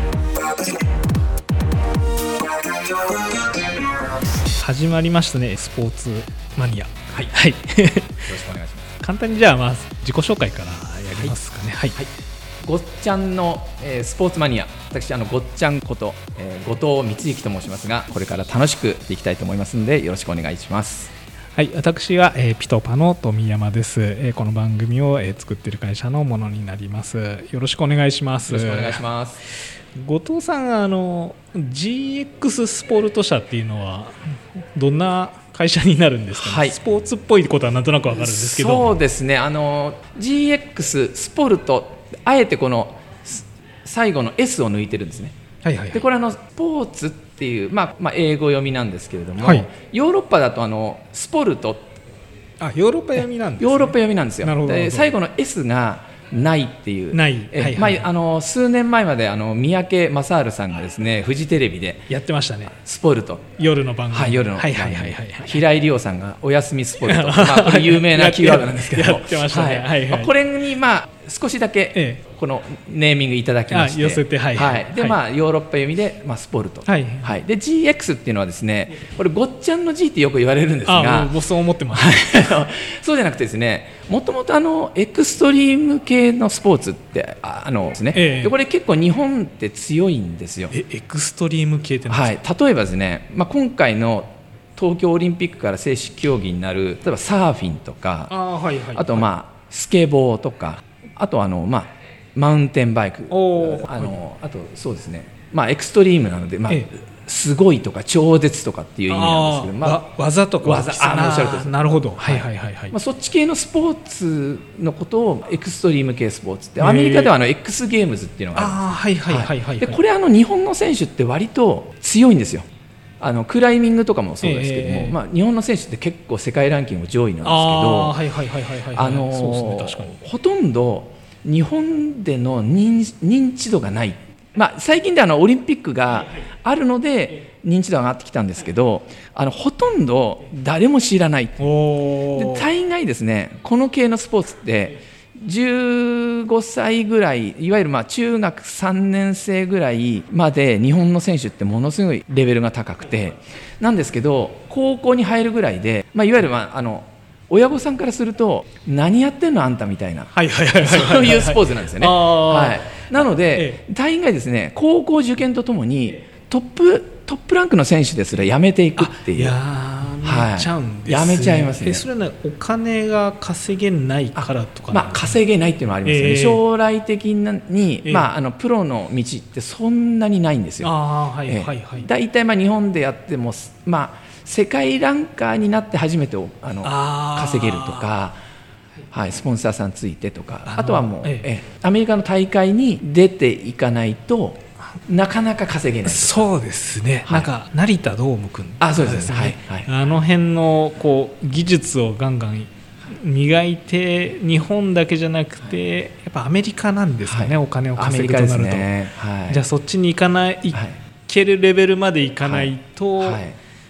始まりましたねスポーツマニアはい、 ろしくお願いします簡単にじゃあまあ自己紹介からやりますかねはい、ごっちゃんの、えースポーツマニア私あのごっちゃんこと、えー後藤光之と申しますがこれから楽しくやっていきたいと思いますのでよろしくお願いしますはい、私は、えーピトパの富山です、えーこの番組を、えー作ってる会社のものになりますよろしくお願いしますよろしくお願いします後藤さんあの GX スポルト社っていうのはどんな会社になるんですか、ねはいスポーツっぽいことはなんとなくわかるんですけどそうですねあの GX スポルトあえてこのす最後の S を抜いてるんですねはいはい、はでい、これあのスポーツっていう、まあ、まあ英語読みなんですけれども、はいヨーロッパだとあのスポルトあヨーロッパ読みなんです、ね、ヨーロッパ読みなんですよなるほどで最後の S がないっていうないえはいはいまあ、あの数年前まであの三宅正治さんがですねフジテレビでやってましたねスポルト夜の番組、はい、夜の、はいはいはいはいはい平井理央さんが「お休みスポル ト」まあ、これ有名なキーワードなんですけどもやってましたねはいはいまあこれにまあ少しだけ、ええこのネーミングいただきましてあ寄せてはいではいまあヨーロッパ読みで、まあ、スポルト、はいで GX っていうのはですねこれごっちゃんの G ってよく言われるんですあがもうそう思ってます、あの そうじゃなくてですねもともとあのエクストリーム系のスポーツってああのですね、ええでこれ結構日本って強いんですよ。えエクストリーム系って何ですかはい、例えばですね、まあ、今回の東京オリンピックから正式競技になる例えばサーフィンとかあ,、あーはいはいとまあスケボーとかあとあの、まあ、マウンテンバイクおーあのあとそうですね、まあ、エクストリームなので、まあえすごいとか超絶とかっていう意味なんですけどまあわ技とか技あーおっしゃるとおりですなるほどはいはいはいはい、まあ、そっち系のスポーツのことをエクストリーム系スポーツってアメリカではあの X ゲームズっていうのがあるんですけどああはいはいはいはいでこれあの日本の選手って割と強いんですよあのクライミングとかもそうですけども、ええまあ、日本の選手って結構世界ランキング上位なんですけどあーはいはいはいはいはいはいあのーそうですね確かにほとんど日本での認認知度がない、まあ、最近であのオリンピックがあるので認知度が上がってきたんですけどあのほとんど誰も知らないおでお大概ですねこの系のスポーツって15歳ぐらいいわゆるまあ中学3年生ぐらいまで日本の選手ってものすごいレベルが高くてなんですけど高校に入るぐらいで、まあ、いわゆるまああの親御さんからすると何やってんのあんたみたいなはいはいはいはいそういうスポーツツなんですよね。あーはい、なので、え大概ですね高校受験とともにトップトップランクの選手ですらやめていくっていう。やめちゃうんです、ねはいやめちゃいますねえそれはねお金が稼げないからとかまあ、稼げないっていうのはありますよね、ええ将来的に、ええまあ、あのプロの道ってそんなにないんですよ。あーはいええはいはい、大体、まあ、日本でやっても、まあ、世界ランカーになって初めておあのあー稼げるとか、はい、スポンサーさんついてとかあ、のあとはもう、ええええアメリカの大会に出ていかないとなかなか稼げない。そうですね、はいなんか成田ドーム君あそうですよはいはいあの辺のこう技術をガンガン磨いて日本だけじゃなくてやっぱアメリカなんですかね、はお金をアメ稼リぐカとでなすると、ね、はい、じゃあそっちに行かない、行はいけるレベルまで行かないと、はい、